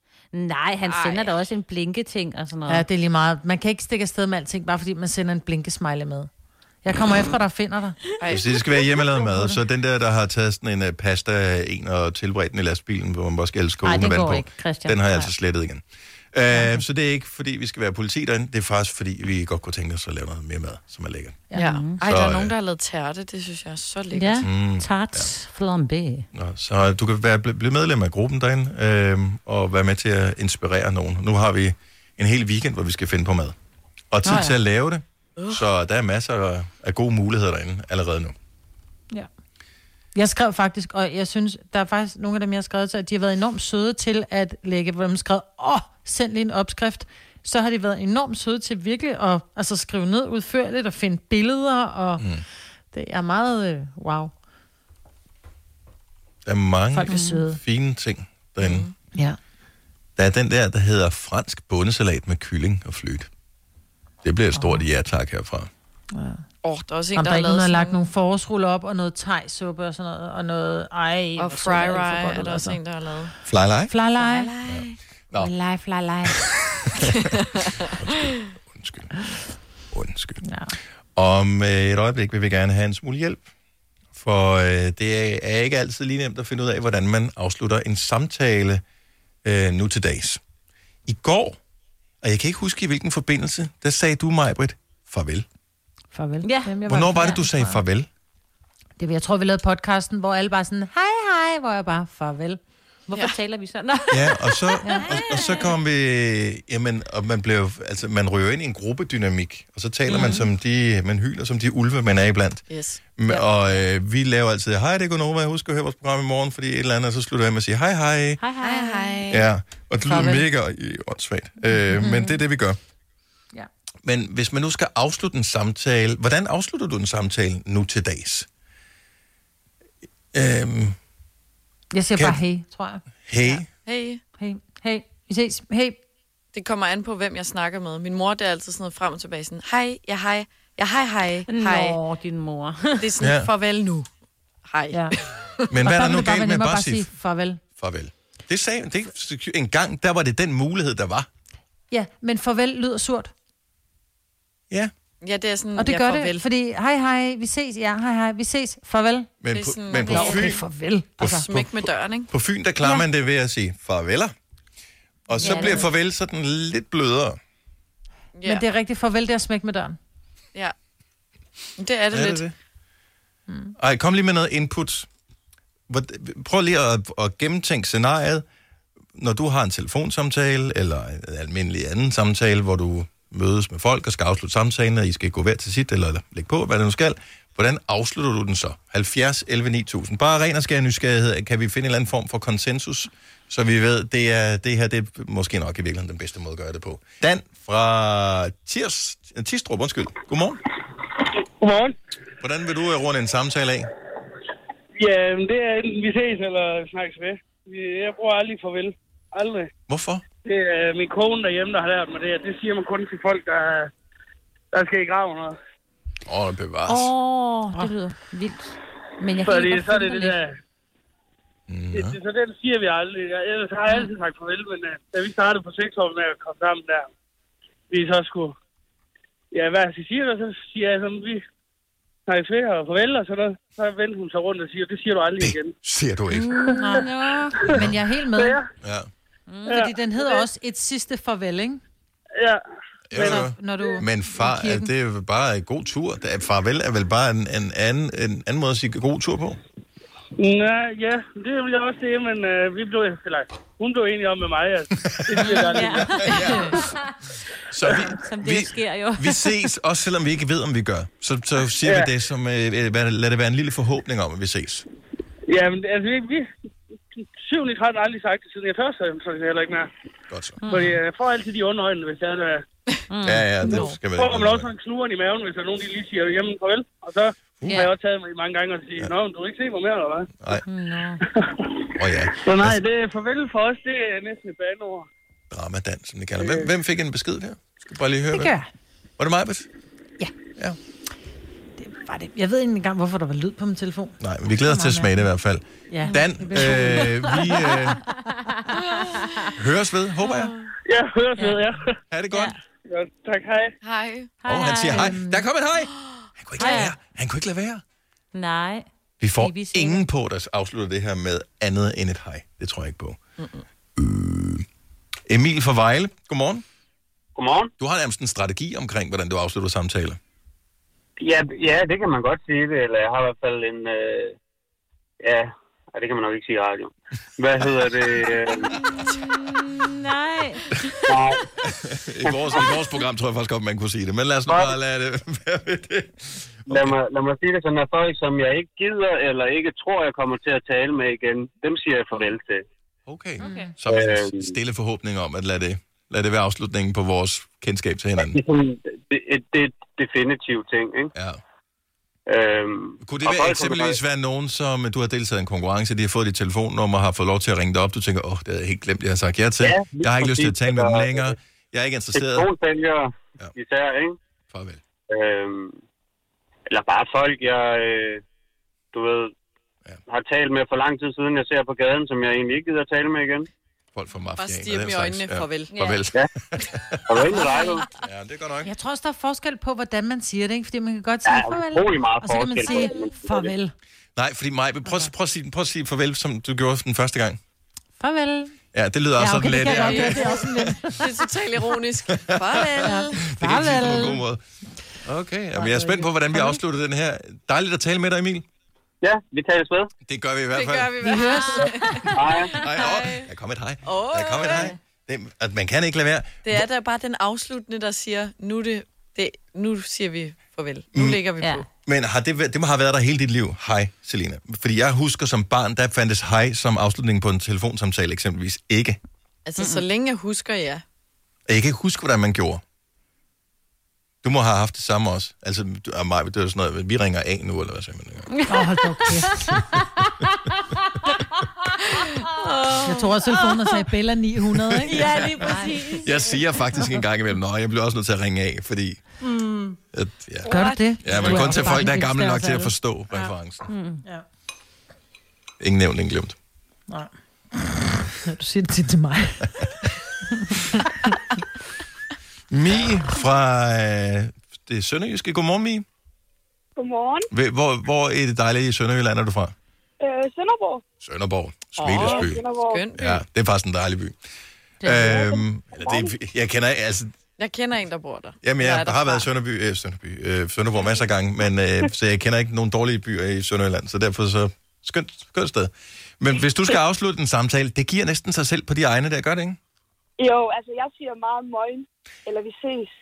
Nej, han sender da også en blinketing og sådan noget. Ja, det er lige meget. Man kan ikke stikke afsted med alting, bare fordi man sender en blinkesmiley med. Jeg kommer efter dig og finder dig. Jeg vil sige, det skal være hjemmelavet mad, så den der, der har taget sådan en uh, pasta en og tilberedt den i lastbilen, hvor man bare skal elske Ej, det kogen vand går på, ikke, Christian. den har jeg Nej. altså slettet igen. Uh, så det er ikke, fordi vi skal være politi derinde, det er faktisk, fordi vi godt kunne tænke os at lave noget mere mad, som er lækkert. Ja. Mm. Ej, Så, der er øh, nogen, der har lavet tærte. Det synes jeg er så lækkert. Ja, Mm, tarts flambé. Nå, så du kan være, bl- blive medlem af gruppen derinde, øh, og være med til at inspirere nogen. Nu har vi en hel weekend, hvor vi skal finde på mad. Og tid Nå ja. til at lave det, så der er masser af, af gode muligheder derinde allerede nu. Jeg skrev faktisk, og jeg synes, der er faktisk nogle af dem, jeg har skrevet til, at de har været enormt søde til at lægge, hvor de skrev, åh, send lige en opskrift. Så har de været enormt søde til virkelig at altså, skrive ned udførligt og finde billeder, og mm. det er meget øh, wow. Der er mange Folk er søde. fine ting derinde. Mm. Ja. Der er den der, der hedder fransk bondesalat med kylling og flyt. Det bliver et stort ja tak herfra. Åh, oh, der er også en, Om der, der har ikke nogen lavet har sådan lagt nogle forårsruller op, og noget thejsuppe og sådan noget, og noget, ej, Og hvor så fry det alt for rye godt er ud, der også altså. en, der har lavet. Fly like? Fly lie. Nå. Fly lie, fly lie. Undskyld. Om øh, et øjeblik vil vi gerne have en smule hjælp, for øh, det er ikke altid lige nemt at finde ud af, hvordan man afslutter en samtale øh, nu til dags. I går, og jeg kan ikke huske i hvilken forbindelse, der sagde du, Majbrit, farvel. Farvel. Ja. Jamen, jeg Hvornår var det, du sagde farvel? Det, var- jeg tror, vi lavede podcasten, hvor alle bare sådan, hej, hej, hvor jeg bare, farvel. Hvorfor ja. taler vi sådan? Ja, og så, og, og så kom vi... Jamen, og man, blev, altså, man ryger ind i en gruppedynamik, og så taler mm. man som de... Man hyler som de ulve, man er iblandt. Yes. M- Og øh, vi laver altid, hej, det er Gunova, husk at høre vores program i morgen, fordi et eller andet, og så slutter jeg med at sige, hej, hej. Hej, hej, hej. Ja, og det lyder Farvel. mega øh, åndssvagt, øh, men det er det, vi gør. Ja. Men hvis man nu skal afslutte en samtale, hvordan afslutter du en samtale nu til dags? Øhm, Jeg siger Kan- bare, hey, tror jeg. hey, Hey. Hey, hey, vi ses, hey. Det kommer an på, hvem jeg snakker med. Min mor, det er altid sådan noget frem og tilbage, sådan, hej, ja, hej, ja, hej, hej, hej. Nå, din mor. det er sådan, Ja. ja. farvel nu. Hej. Ja. men Og hvad er der der vil nu det bare galt være med nemmere bare at bare sige sige farvel? farvel? Det sagde, det, en gang, der var det den mulighed, der var. Ja, men farvel lyder surt. Ja. Ja, det er sådan, Og det ja, gør farvel. det, fordi hej, hej, vi ses, ja, hej, hej, vi ses, farvel. Men Det er på, sådan- men på Nå, Fyn, okay, farvel. På, altså. på, Smæk med døren, ikke? på Fyn, der klarer ja. man det ved at sige farveler. Og så Ja, ja, det bliver er- farvel sådan lidt blødere. Men det er rigtigt, farvel, det er smæk med døren. Ja. Det er det Er det lidt. det? Ej, kom lige med noget input. Hvor- Prøv lige at, at gennemtænke scenariet, når du har en telefonsamtale, eller en almindelig anden samtale, hvor du mødes med folk og skal afslutte samtalen, og I skal gå hver til sit, eller lægge på, hvad det nu skal. Hvordan afslutter du den så? 70, 11, 9000. Bare ren og skær nysgerrighed. Kan vi finde en eller anden form for konsensus, så vi ved, det, er, det her det er måske nok i virkeligheden den bedste måde at gøre det på. Dan fra Tirs, Tistrup, undskyld. Godmorgen. Godmorgen. Hvordan vil du øh, runde en samtale af? Ja, men det er enten vi ses eller snakkes ved. Vi- Jeg bruger aldrig farvel. Aldrig. Hvorfor? Det er min kone derhjemme, der har lært mig det. at Det siger man kun til folk, der, der skal i graven. Og... Åh, oh, bevares. Åh, oh, det lyder vildt. Men jeg kan Fordi ikke så er det det der... Det, det, så den siger vi aldrig. Jeg- Ellers har jeg altid sagt farvel, men uh, da vi startede på seks år med at komme sammen der, vi så skulle... Ja, hvad jeg skal sige, og så siger jeg sådan, vi snakkes ved og farvel og sådan noget. Så vendte hun sig rundt og siger, det siger du aldrig det igen. Ser du ikke? Nå, nå. Men jeg er helt med. Ja. Mm. Fordi den hedder også et sidste farvel, ikke? Ja. Ja, Når du... Men far, er det er jo bare en god tur. Det er- Farvel er vel bare en, en, anden, en anden måde at sige god tur på. Nej, ja, det vil jeg også det, men øh, vi blev, eller, hun blev enig om med mig, at det bliver jeg aldrig. Så vi, Som det vi- jo sker jo. Vi ses, også selvom vi ikke ved, om vi gør. Så, så siger ja. Ja. vi det som, øh, øh, hvad- lad det være en lille forhåbning om, at vi ses. Ja, men altså, vi, vi syvende har jeg aldrig sagt det, siden jeg først så det er heller ikke mere. Godt så. Mm. Fordi jeg får altid de underøjne, hvis jeg er der. Mm. Ja, ja, det skal Så man får man også en knurren i maven, hvis der er nogen, de lige siger, jamen farvel. Og så har jeg også taget mig i mange gange og sige, nå, men du vil ikke se mig mere, eller hvad? Nej. Og ja, Så nej, det er farvel for os, det er næsten et bandeord. dramadan, som de kalder det. Hvem, hvem fik en besked der? Skal bare lige høre, Det hvem? gør jeg. Var det mig, Britt? Ja. Det var det. Jeg ved ikke engang, hvorfor der var lyd på min telefon. Nej, men vi glæder os til at smage det i hvert fald. Ja. Dan, Det bliver- øh, vi øh, høres ved, håber jeg. Ja, høres ved, ja. Er det godt? Ja, tak, hej. Hej. Åh, oh, han siger hej. Øhm. Der kom et hej! Han kunne ikke lade være. Han kunne ikke lade være. Nej. Vi får ingen på, der afslutter det her med andet end et hej. Det tror jeg ikke på. Øh, Emil fra Vejle, godmorgen. Godmorgen. Du har nærmest en strategi omkring, hvordan du afslutter samtaler. Ja, ja, det kan man godt sige det, eller jeg har i hvert fald en... Øh, ja, ej, det kan man nok ikke sige i radio. Hvad hedder det? Øh, Nej. nej. I vores, I vores program tror jeg faktisk godt, man kunne sige det, men lad os nu bare lade det være ved det. lad, mig, lad mig sige det sådan, at folk, som jeg ikke gider eller ikke tror, jeg kommer til at tale med igen, dem siger jeg farvel til. Okay. okay. Så med Øhm. en stille forhåbning om, at lade det, lad det være afslutningen på vores kendskab til hinanden. Det, det, det er et definitivt ting, ikke? Ja. Øhm, Kunne det og være, folk eksempelvis være nogen, som du har deltaget i en konkurrence, de har fået dit telefonnummer og har fået lov til at ringe dig op, du tænker, åh, oh, det havde jeg helt glemt, jeg har sagt ja til. Ja, lige jeg har ikke lyst til at præcis. tale med dem Så, længere. Jeg er ikke interesseret. Telefonsælgere ja. især, ikke? Farvel. Øhm, eller bare folk, jeg, øh, du ved, ja. har talt med for lang tid siden, jeg ser på gaden, som jeg egentlig ikke gider at tale med igen. Folk fra mafiaen. Bare stige dem i øjnene. Farvel. Farvel. Ja. Farvel med dig, du. Ja, det er godt nok. Jeg tror også, der er forskel på, hvordan man siger det, ikke? Fordi man kan godt sige Ja, farvel. utrolig meget og så kan man forskel på, sige hvordan man siger det. farvel. Nej, fordi mig, prøv, prøv, prøv, at sige, prøv at sige farvel, som du gjorde den første gang. Farvel. Ja, det lyder Ja, også okay, det sådan lidt. kan jeg godt ja, høre, det er også sådan lidt. Det er totalt ironisk. Farvel. Det kan ikke sige på en god måde. Okay, jamen, jeg er spændt på, hvordan vi afslutter den her. Dejligt at tale med dig, Emil. Ja, vi tales ved. Det gør vi i hvert fald. Vi høres. Hej. Hej. Der kom et hej. Der kom et hej. Det, at man kan ikke lade være. Det er da bare den afsluttende, der siger, nu, er det, det, nu siger vi farvel. Nu Mm. lægger vi på. Men har det, væ- det må have været der hele dit liv. Hej, Selina. Fordi jeg husker som barn, der fandtes hej som afslutning på en telefonsamtale eksempelvis ikke. Altså, så længe jeg husker jer. Og jeg kan ikke huske, hvordan man gjorde. Du må have haft det samme også. Altså, du, og mig, det er jo sådan noget, vi ringer af nu, eller hvad siger man? Åh, hold da op, kæft. Jeg tror også, telefonen sagde Bella 900, ikke? Ja, lige præcis. Jeg siger faktisk en gang imellem, nej, jeg bliver også nødt til at ringe af, fordi... Mm. At, ja. Gør du det? Ja, Du men er kun også til bare folk, der er den gamle nok vildeste til af at alle. forstå referencen. Mm. Ja. Ingen nævnt, ingen glemt. Nej. Du siger det tit til mig. Mie fra øh, det sønderjyske. Godmorgen, Mie. Godmorgen. Hvor- Hvor, hvor i det dejlige Sønderjylland er du fra? Øh, Sønderborg. Sønderborg. Smilesby. Ja, Sønderborg. Skønt. Ja, det er faktisk en dejlig by. Det er Øhm, eller det, jeg kender, altså, Jeg kender en, der bor der. Jamen, jeg, jeg har været i Sønderby, øh, Sønderby, øh, Sønderborg masser af gange, men, øh, så jeg kender ikke nogen dårlige byer i Sønderjylland, så derfor så skønt, skønt sted. Men hvis du skal afslutte en samtale, det giver næsten sig selv på de egne der, gør det ikke? Jo, altså jeg siger meget møgen, eller vi ses.